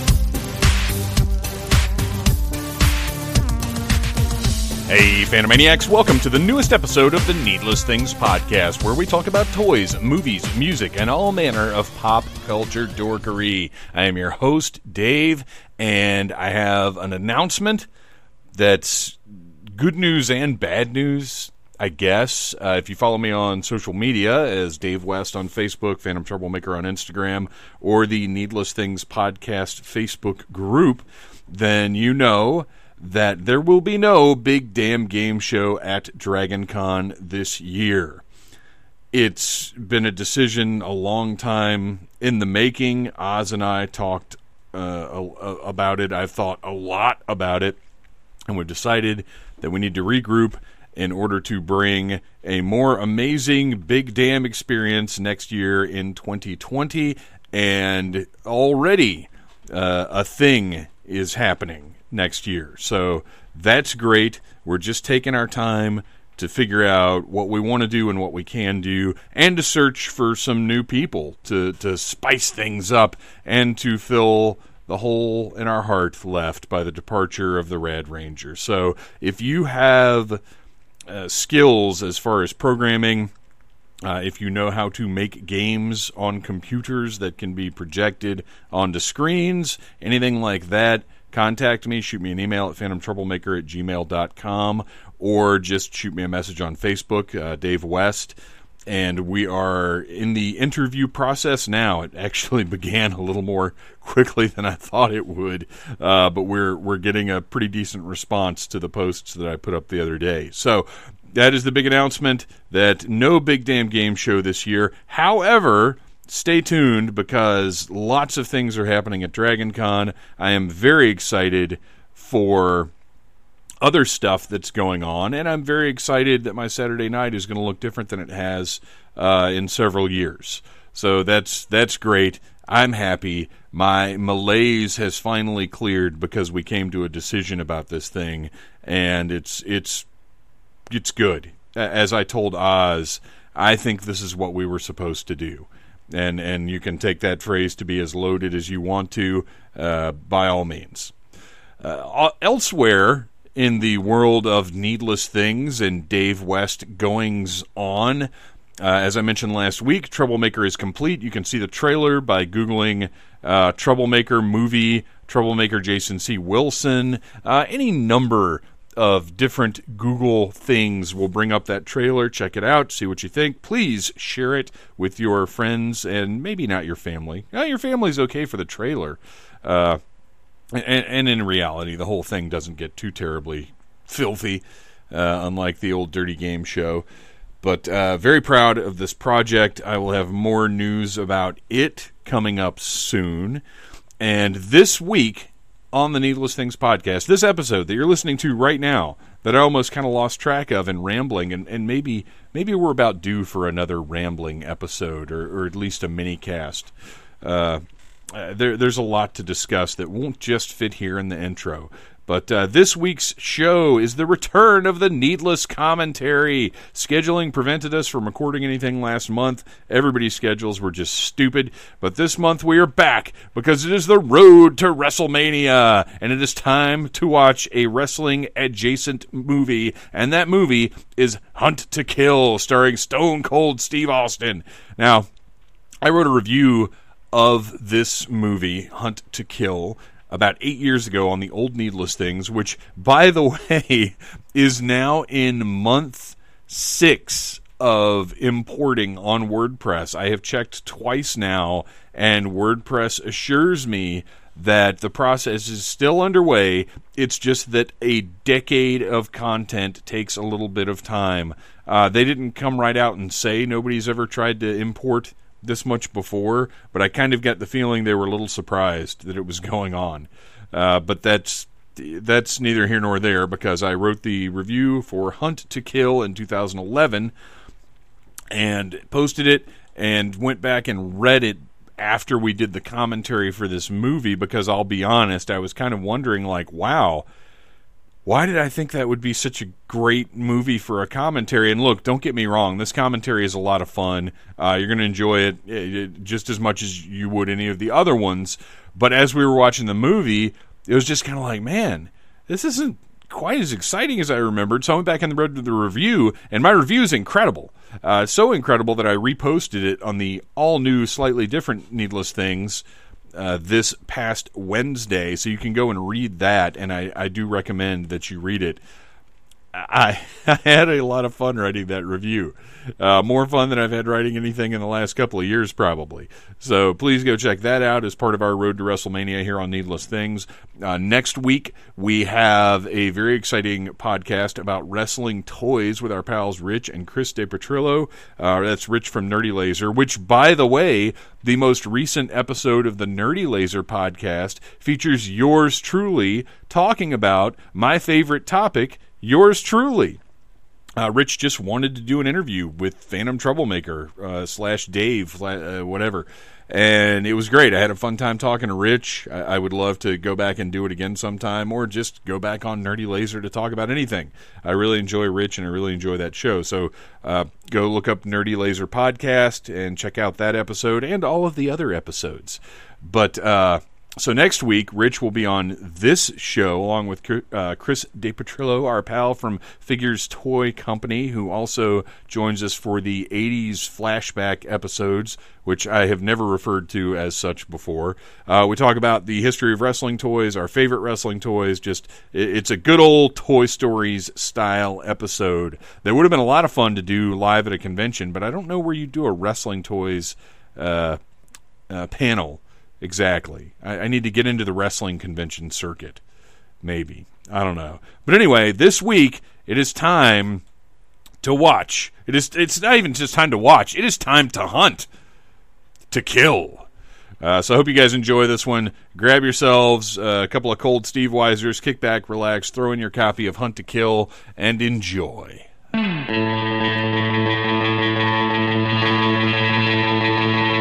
Hey, Phantomaniacs, welcome to the newest episode of the Needless Things Podcast, where we talk about toys, movies, music, and all manner of pop culture dorkery. I am your host, Dave, and I have an announcement that's good news and bad news, I guess. Uh, if you follow me on social media as Dave West on Facebook, Phantom Troublemaker on Instagram, or the Needless Things Podcast Facebook group, then you know that there will be no big damn game show at Dragon Con this year it's been a decision a long time in the making. Oz and I talked uh, a- a- about it. I've thought a lot about it, and we've decided that we need to regroup in order to bring a more amazing big damn experience next year in 2020. And already, uh, a thing is happening next year. So that's great. We're just taking our time to figure out what we want to do and what we can do, and to search for some new people to, to spice things up and to fill the hole in our heart left by the departure of the Rad Ranger. So if you have uh, skills as far as programming, uh, if you know how to make games on computers that can be projected onto screens, anything like that, contact me. Shoot me an email at phantomtroublemaker at gmail.com or just shoot me a message on Facebook, uh, Dave West. And we are in the interview process now. It actually began a little more quickly than I thought it would, uh, but we're we're getting a pretty decent response to the posts that I put up the other day. So that is the big announcement that no big damn game show this year. However, stay tuned because lots of things are happening at Dragon Con. I am very excited for other stuff that's going on, and I'm very excited that my Saturday night is going to look different than it has uh, in several years. So that's that's great. I'm happy. My malaise has finally cleared because we came to a decision about this thing, and it's it's it's good. A- As I told Oz, I think this is what we were supposed to do. And and you can take that phrase to be as loaded as you want to, uh, by all means. Uh, elsewhere in the world of needless things and Dave West goings on, uh, as I mentioned last week, Troublemaker is complete. You can see the trailer by Googling uh, Troublemaker movie, Troublemaker Jason C. Wilson, uh, any number of different Google things will bring up that trailer. Check it out, see what you think. Please share it with your friends and maybe not your family. Uh, your family's okay for the trailer. Uh, and, and in reality, the whole thing doesn't get too terribly filthy, uh, unlike the old Dirty Game show. But uh, very proud of this project. I will have more news about it coming up soon. And this week on the Needless Things podcast, this episode that you're listening to right now, that I almost kind of lost track of in rambling, and, and maybe maybe we're about due for another rambling episode, or, or at least a mini cast. Uh, uh, there, there's a lot to discuss that won't just fit here in the intro. But uh, this week's show is the return of the needless commentary. Scheduling prevented us from recording anything last month. Everybody's schedules were just stupid. But this month we are back because it is the road to WrestleMania. And it is time to watch a wrestling adjacent movie. And that movie is Hunt to Kill, starring Stone Cold Steve Austin. Now, I wrote a review of this movie, Hunt to Kill, about eight years ago on the old Needless Things, which, by the way, is now in month six of importing on WordPress. I have checked twice now, and WordPress assures me that the process is still underway. It's just that a decade of content takes a little bit of time. Uh, they didn't come right out and say nobody's ever tried to import this much before, but I kind of got the feeling they were a little surprised that it was going on. Uh, but that's that's neither here nor there because I wrote the review for Hunt to Kill in 2011 and posted it and went back and read it after we did the commentary for this movie because I'll be honest, I was kind of wondering like, wow, why did I think that would be such a great movie for a commentary? And look, don't get me wrong, this commentary is a lot of fun. Uh, you're going to enjoy it, eh, eh, just as much as you would any of the other ones. But as we were watching the movie, it was just kind of like, man, this isn't quite as exciting as I remembered. So I went back on the road to the review, and my review is incredible. Uh, so incredible that I reposted it on the all new, slightly different Needless Things uh, this past Wednesday. So you can go and read that, and I, I do recommend that you read it. I, I had a lot of fun writing that review. Uh, more fun than I've had writing anything in the last couple of years, probably. So please go check that out as part of our Road to WrestleMania here on Needless Things. Uh, next week, we have a very exciting podcast about wrestling toys with our pals Rich and Chris DePetrillo. Uh, that's Rich from Nerdy Laser, which, by the way, the most recent episode of the Nerdy Laser podcast features yours truly talking about my favorite topic yours truly. Uh, Rich just wanted to do an interview with Phantom Troublemaker uh, slash Dave, fla- uh, whatever. And it was great. I had a fun time talking to Rich. I, I would love to go back and do it again sometime or just go back on Nerdy Laser to talk about anything. I really enjoy Rich and I really enjoy that show. So uh, go look up Nerdy Laser Podcast and check out that episode and all of the other episodes. But uh, so next week, Rich will be on this show along with Cr- uh, Chris DePetrillo, our pal from Figures Toy Company, who also joins us for the 80s flashback episodes, which I have never referred to as such before. Uh, we talk about the history of wrestling toys, our favorite wrestling toys, just i- it's a good old Toy Stories style episode that would have been a lot of fun to do live at a convention, but I don't know where you do a wrestling toys uh, uh, panel exactly. I, I need to get into the wrestling convention circuit, maybe. I don't know. But anyway, this week it is time to watch. It is. It's not even just time to watch. It is time to hunt, to kill. Uh, so I hope you guys enjoy this one. Grab yourselves uh, a couple of cold Steve Weisers, kick back, relax, throw in your copy of Hunt to Kill, and enjoy.